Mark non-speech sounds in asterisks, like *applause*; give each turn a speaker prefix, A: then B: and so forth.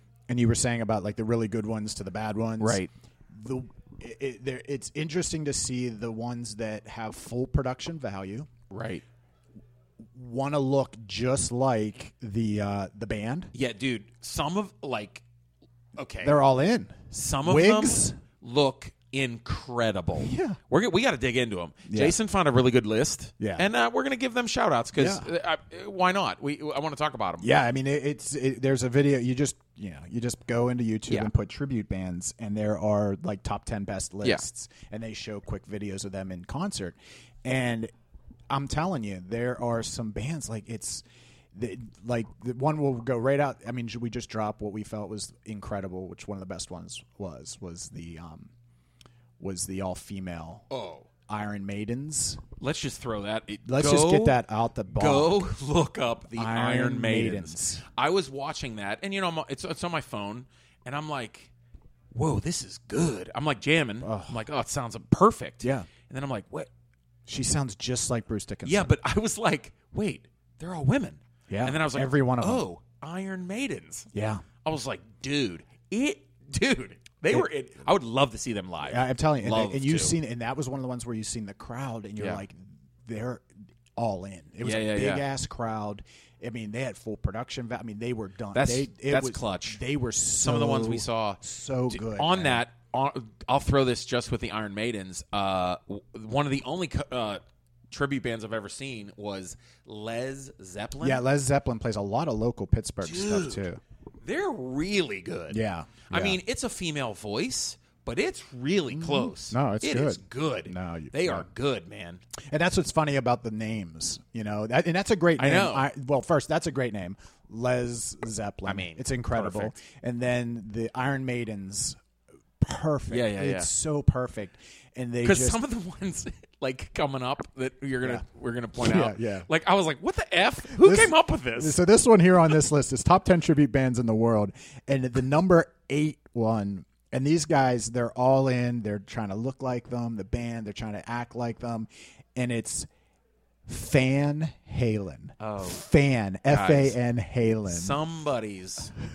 A: and you were saying about like the really good ones to the bad ones,
B: Right.
A: The it, it, there- it's interesting to see the ones that have full production value
B: right
A: want to look just like the uh, the band.
B: yeah dude some of like okay
A: They're all in
B: Some of
A: wigs.
B: them look incredible.
A: Yeah.
B: we're g- we got to dig into them.
A: Yeah.
B: Jason found a really good list.
A: Yeah.
B: and uh, we're gonna give them shout outs because why not? We I want to talk about them.
A: Yeah, I mean, it, it's it, there's a video. You just you know you just go into YouTube
B: Yeah.
A: and put tribute bands, and there are like top ten best lists, and they show quick videos of them in concert. And I'm telling you, there are some bands like it's. The, like the one will go right out. I mean, should we just drop what we felt was incredible, which one of the best ones was was the um was the all female
B: Oh,
A: Iron Maidens.
B: let's just throw that. it-
A: Let's
B: go-
A: just get that out the box.
B: Go look up the Iron,
A: Iron
B: Maidens.
A: Maidens.
B: I was watching that, and you know, I'm, it's it's on my phone, and I'm like, "Whoa, this is good." I'm like jamming. I'm like, "Oh, it sounds perfect."
A: Yeah.
B: and then I'm like, "What?"
A: She sounds just like Bruce Dickinson.
B: Yeah, but I was like, wait, they're all women.
A: Yeah,
B: And then I was like,
A: every one of them.
B: Oh, Iron Maidens.
A: yeah.
B: I was like, dude, it, dude, they were. It, I would love to see them live.
A: I- I'm telling you, and,
B: Love
A: and you've
B: to.
A: seen, and that was one of the ones where you've seen the crowd, and you're
B: Yeah.
A: like, they're all in. It was
B: Yeah,
A: a
B: yeah,
A: big
B: yeah.
A: ass crowd. I mean, they had full production. va- I mean, they were done.
B: That's-
A: they, it
B: that's
A: was-
B: clutch.
A: They were so,
B: Some of the ones we saw
A: so
B: D-
A: good
B: On
A: man.
B: that, on, I'll throw this just with the Iron Maidens. Uh, w- one of the only co- uh, tribute bands I've ever seen was Les Zeppelin.
A: Yeah, Les Zeppelin plays a lot of local Pittsburgh stuff too.
B: they're really good.
A: Yeah,
B: I
A: yeah. Mm-hmm.
B: mean, it's a female voice, but it's really close.
A: No, it's
B: It
A: good.
B: is good.
A: No, you-
B: they
A: no.
B: are good, man.
A: And that's what's funny about the names, you know. That, and that's a great
B: I
A: name.
B: know.
A: well, first, that's a great name, Les Zeppelin.
B: I mean,
A: it's incredible.
B: perfect.
A: And then the Iron Maidens, perfect.
B: Yeah, yeah,
A: It's
B: yeah.
A: so perfect. And they
B: Because
A: just
B: some of the *laughs* ones like coming up that you're gonna we're gonna point
A: *laughs* Yeah,
B: out,
A: yeah.
B: Like I was like, what the f? Who
A: This-
B: came up with this?
A: So this one here on this list is top ten tribute bands in the world, and the number eight one. And these guys, they're all in. They're trying to look like them. The band, they're trying to act like them, and it's Fan Halen. Oh, Fan F A N Halen. *laughs*
B: somebody's